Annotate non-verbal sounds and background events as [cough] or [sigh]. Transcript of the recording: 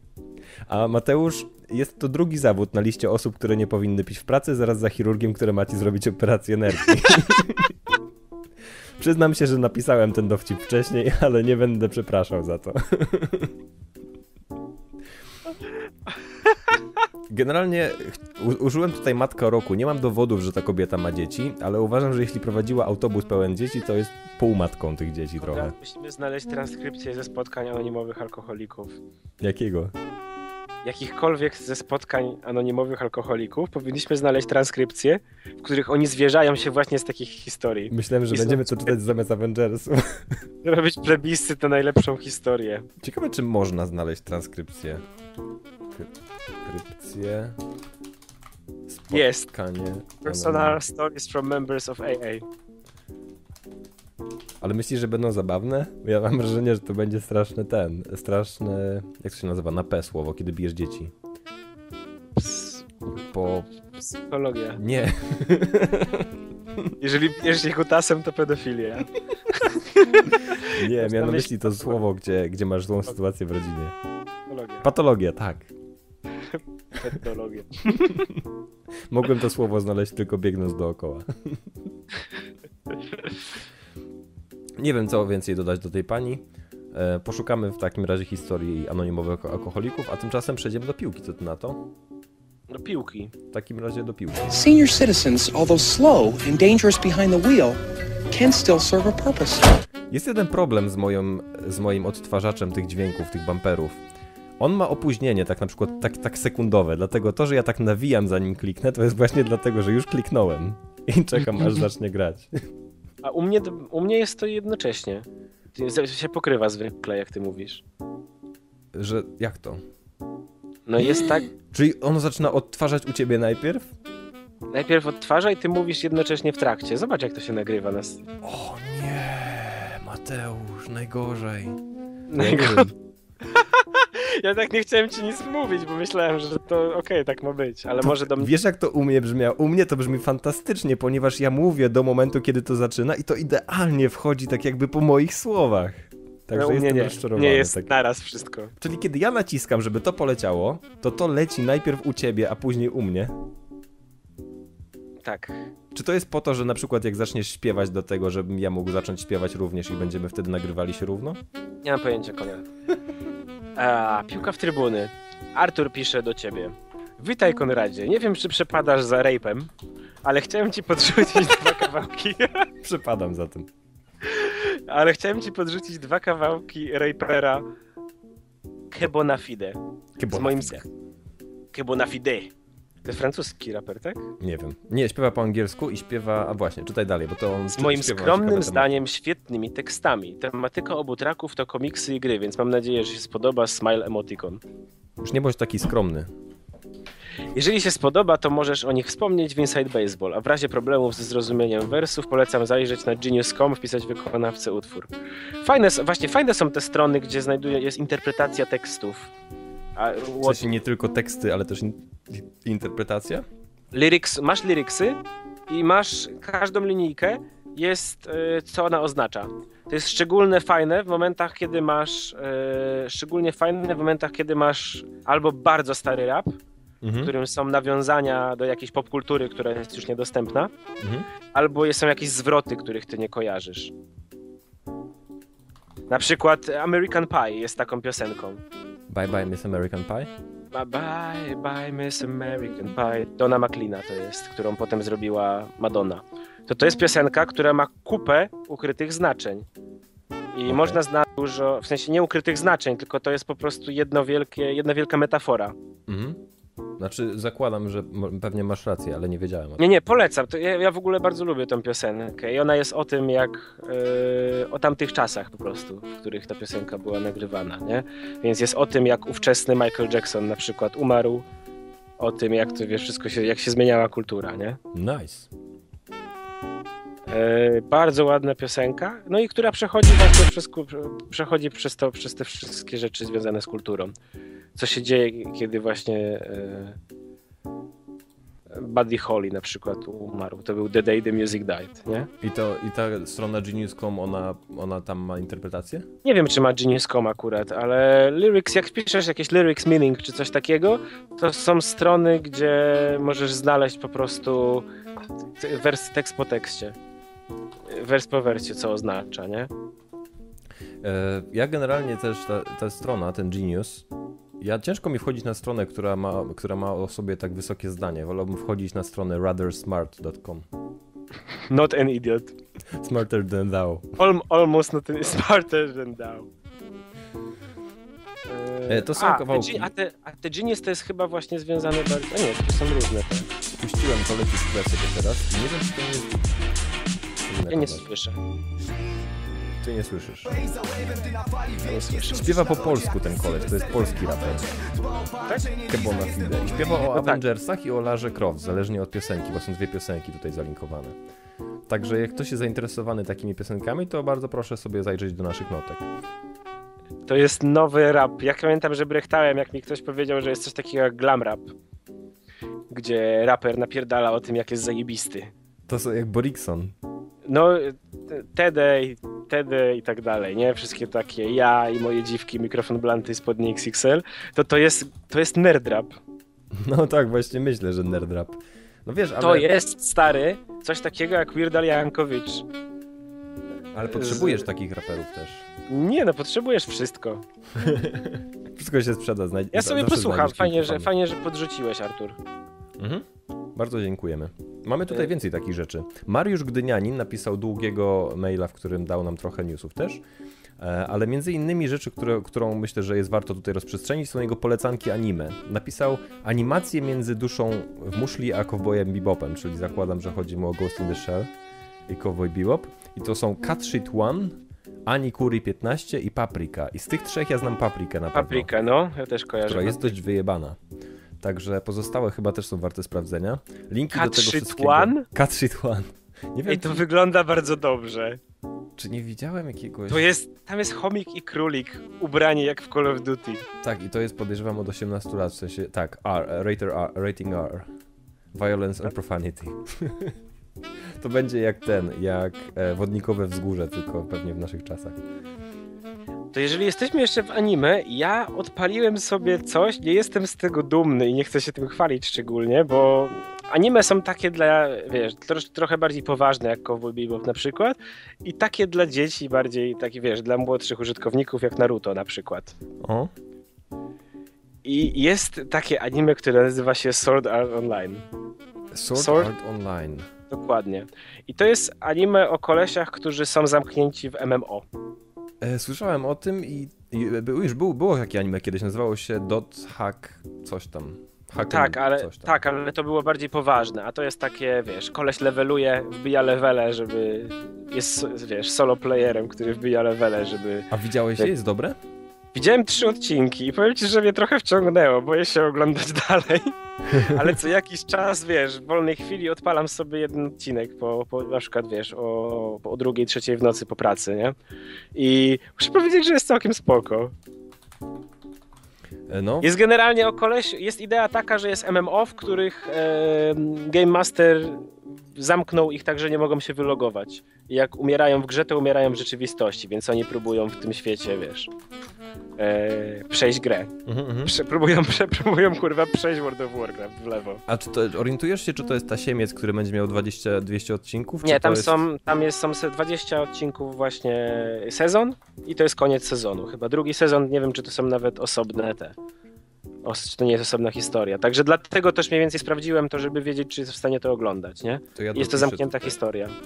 A Mateusz jest to drugi zawód na liście osób, które nie powinny pić w pracy, zaraz za chirurgiem, który ma ci zrobić operację nerki. [laughs] Przyznam się, że napisałem ten dowcip wcześniej, ale nie będę przepraszał za to. Generalnie użyłem tutaj matka roku. Nie mam dowodów, że ta kobieta ma dzieci, ale uważam, że jeśli prowadziła autobus pełen dzieci, to jest półmatką tych dzieci trochę. Musimy znaleźć transkrypcję ze spotkań anonimowych alkoholików. Jakiego? jakichkolwiek ze spotkań anonimowych alkoholików, powinniśmy znaleźć transkrypcje, w których oni zwierzają się właśnie z takich historii. Myślałem, że I będziemy to czytać zamiast Avengersów. [laughs] Robić plebiscy to najlepszą historię. Ciekawe, czy można znaleźć transkrypcję. Jest. Spotkanie. Personal stories from members of AA. Ale myślisz, że będą zabawne? Ja mam wrażenie, że to będzie straszny ten, straszny, jak to się nazywa, na P słowo, kiedy bijesz dzieci. Ps, Po... psychologia. Nie. [laughs] Jeżeli bierz ich kutasem, to pedofilia. Nie, miałem na myśl- myśli to słowo, gdzie, gdzie masz złą sytuację w rodzinie. Psychologia. Patologia, tak. Pedologia. [laughs] Mogłem to słowo znaleźć tylko biegnąc dookoła. Nie wiem, co więcej dodać do tej pani. E, poszukamy w takim razie historii anonimowych alkoholików, a tymczasem przejdziemy do piłki. Co ty na to? Do piłki. W takim razie do piłki. Senior citizens, although slow and dangerous behind the wheel, can still serve a purpose. Jest jeden problem z, moją, z moim odtwarzaczem tych dźwięków, tych bumperów. On ma opóźnienie, tak na przykład tak, tak sekundowe, dlatego to, że ja tak nawijam zanim kliknę, to jest właśnie dlatego, że już kliknąłem i czekam aż zacznie grać. A u mnie, u mnie jest to jednocześnie. To się pokrywa zwykle, jak ty mówisz. Że jak to? No jest tak, Czyli on zaczyna odtwarzać u ciebie najpierw? najpierw odtwarza i ty mówisz jednocześnie w trakcie. Zobacz, jak to się nagrywa. Nas... O nie, Mateusz, najgorzej. Najgo- [laughs] Ja tak nie chciałem ci nic mówić, bo myślałem, że to okej, tak ma być, ale może do mnie... Wiesz jak to u mnie brzmiało? U mnie to brzmi fantastycznie, ponieważ ja mówię do momentu, kiedy to zaczyna i to idealnie wchodzi tak jakby po moich słowach. Także no, jestem nie, rozczarowany. nie jest tak. naraz wszystko. Czyli kiedy ja naciskam, żeby to poleciało, to to leci najpierw u ciebie, a później u mnie. Tak. Czy to jest po to, że na przykład jak zaczniesz śpiewać do tego, żebym ja mógł zacząć śpiewać również i będziemy wtedy nagrywali się równo? Nie mam pojęcia, Konrad. A, piłka w trybuny. Artur pisze do ciebie. Witaj, Konradzie. Nie wiem, czy przepadasz za rejpem, ale chciałem ci podrzucić [laughs] dwa kawałki. [laughs] Przepadam za tym. ale chciałem ci podrzucić dwa kawałki rapera Kebonafide. Z moim Kebonafide. To jest francuski raper, tak? Nie wiem. Nie, śpiewa po angielsku i śpiewa... A właśnie, czytaj dalej, bo to on... Z moim śpiewa skromnym zdaniem świetnymi tekstami. Tematyka obu traków to komiksy i gry, więc mam nadzieję, że się spodoba Smile Emoticon. Już nie bądź taki skromny. Jeżeli się spodoba, to możesz o nich wspomnieć w Inside Baseball, a w razie problemów ze zrozumieniem wersów polecam zajrzeć na genius.com, wpisać wykonawcę utwór. Fajne, właśnie fajne są te strony, gdzie znajduje, jest interpretacja tekstów. W sensie nie tylko teksty, ale też in... interpretacja? lyrics, masz lyricsy i masz każdą linijkę, jest e, co ona oznacza. To jest szczególnie fajne w momentach, kiedy masz e, szczególnie fajne w momentach, kiedy masz albo bardzo stary rap, w Mhm. którym są nawiązania do jakiejś popkultury, która jest już niedostępna, Mhm. albo są jakieś zwroty, których ty nie kojarzysz. Na przykład American Pie jest taką piosenką. Bye bye Miss American Pie? Bye bye, bye Miss American Pie. Donna McLeana to jest, którą potem zrobiła Madonna. To to jest piosenka, która ma kupę ukrytych znaczeń. I Okej. można znać dużo, w sensie nie ukrytych znaczeń, tylko to jest po prostu jedno wielkie, jedna wielka metafora. Mhm. Znaczy, zakładam, że pewnie masz rację, ale nie wiedziałem o tym. Nie, nie, polecam. To ja, ja w ogóle bardzo lubię tę piosenkę i ona jest o tym, jak yy, o tamtych czasach po prostu, w których ta piosenka była nagrywana, nie? Więc jest o tym, jak ówczesny Michael Jackson na przykład umarł, o tym, jak to wiesz, wszystko się, jak się zmieniała kultura, nie? Nice. Yy, bardzo ładna piosenka, no i która przechodzi właśnie przez, przechodzi przez to, przez te wszystkie rzeczy związane z kulturą. Co się dzieje, kiedy właśnie yy, Buddy Holly na przykład umarł. To był The Day the Music Died, nie? I, to, i ta strona Genius.com, ona, ona tam ma interpretację? Nie wiem, czy ma Genius.com akurat, ale lyrics, jak wpiszesz jakieś lyrics meaning czy coś takiego, to są strony, gdzie możesz znaleźć po prostu wers, tekst po tekście. Wers po wersie, co oznacza, nie? E, Ja generalnie też, ta, ta strona, ten Genius, ja ciężko mi wchodzić na stronę, która ma, która ma o sobie tak wysokie zdanie. Wolałbym wchodzić na stronę rathersmart.com. Not an idiot. Smarter than thou. Al, almost not an, smarter than thou. E, to są a, kawałki. Te, a, te, a te Genius to jest chyba właśnie związane bardzo... A nie, to są różne. Puściłem tle sobie teraz. Nie wiem, czy to jest... Inny Ja nie słyszę. Ty nie słyszysz. Śpiewa po polsku ten koleś, to jest polski raper. Tak? Kebona Fide. I śpiewa o tak. Avengersach i o Larze Croft, zależnie od piosenki, bo są dwie piosenki tutaj zalinkowane. Także jak ktoś jest zainteresowany takimi piosenkami, to bardzo proszę sobie zajrzeć do naszych notek. To jest nowy rap. Ja pamiętam, że brechtałem, jak mi ktoś powiedział, że jest coś takiego jak glam rap. Gdzie raper napierdala o tym, jak jest zajebisty. To są jak Borikson. No, TD, i- TD i tak dalej, nie? Wszystkie takie ja i moje dziwki, mikrofon blanty, spodnie XXL. To to jest, to jest nerd rap. No tak, właśnie myślę, że nerd rap. No wiesz, ale, To jest, stary, coś takiego jak Weird Al Jankowicz. ale potrzebujesz takich raperów też. Nie no, potrzebujesz wszystko. [laughs] Wszystko się sprzeda. Znajdź, Ja sobie posłucham, fajnie że, fajnie, że podrzuciłeś, Artur. Mhm. Bardzo dziękujemy. Mamy tutaj więcej takich rzeczy. Mariusz Gdynianin napisał długiego maila, w którym dał nam trochę newsów też. E, Ale między innymi rzeczy, które, którą myślę, że jest warto tutaj rozprzestrzenić, są jego polecanki anime. Napisał animację między duszą w muszli a cowboyem bebopem, czyli zakładam, że chodzi mu o Ghost in the Shell i Cowboy Bebop. I to są Cat Shit One, Ani Kuri 15 i Paprika. I z tych trzech ja znam Paprikę na pewno Paprika, no, ja też kojarzę. która jest dość wyjebana. Także pozostałe chyba też są warte sprawdzenia. Linki Cat do tego wszystkiego. One? Cat Shit One. Nie wiem, Ej, to czy, wygląda bardzo dobrze. czy nie widziałem jakiegoś... To jest, tam jest chomik i królik ubrani jak w Call of Duty. Tak, i to jest podejrzewam od 18 lat, w sensie, tak, R, rated R, rating R. Violence and Profanity. [laughs] to będzie jak ten, jak e, Wodnikowe Wzgórze, tylko pewnie w naszych czasach. To jeżeli jesteśmy jeszcze w anime, ja odpaliłem sobie coś, nie jestem z tego dumny i nie chcę się tym chwalić szczególnie, bo anime są takie dla, wiesz, trosz, trochę bardziej poważne jak Cowboy Bebop na przykład i takie dla dzieci bardziej, takie wiesz, dla młodszych użytkowników jak Naruto na przykład. O, I jest takie anime, które nazywa się Sword Art Online. Sword, Sword- Art Online. Dokładnie. I to jest anime o kolesiach, którzy są zamknięci w MMO. E, słyszałem o tym i, i już był, było takie anime kiedyś, nazywało się Dot Hack coś tam. Hack Tak, ale, coś tam. tak, ale to było bardziej poważne, a to jest takie, wiesz, koleś leveluje, wbija levele, żeby... Jest, wiesz, solo playerem, który wbija levele, żeby... A widziałeś je? Jest dobre? Widziałem trzy odcinki i powiem ci, że mnie trochę wciągnęło, boję się oglądać [laughs] dalej, ale co jakiś czas, wiesz, w wolnej chwili odpalam sobie jeden odcinek, po, po na przykład, wiesz, o, o drugiej, trzeciej w nocy po pracy, nie? I muszę powiedzieć, że jest całkiem spoko. E, No, Jest generalnie o koleś, jest idea taka, że jest MMO, w których e, Game Master zamknął ich tak, że nie mogą się wylogować. I jak umierają w grze, to umierają w rzeczywistości, więc oni próbują w tym świecie, wiesz, e, przejść grę. mhm, mhm. Prze, próbują, [laughs] prze, próbują, kurwa, przejść World of Warcraft w lewo. A czy to orientujesz się, czy to jest tasiemiec, który będzie miał 20-200 odcinków? Nie, tam jest... są, tam jest, są se- 20 odcinków właśnie sezon i to jest koniec sezonu. Chyba drugi sezon, nie wiem, czy to są nawet osobne te, czy to nie jest osobna historia. Także dlatego też mniej więcej sprawdziłem to, żeby wiedzieć, czy jest w stanie to oglądać, nie? To ja Jest to zamknięta tutaj. historia.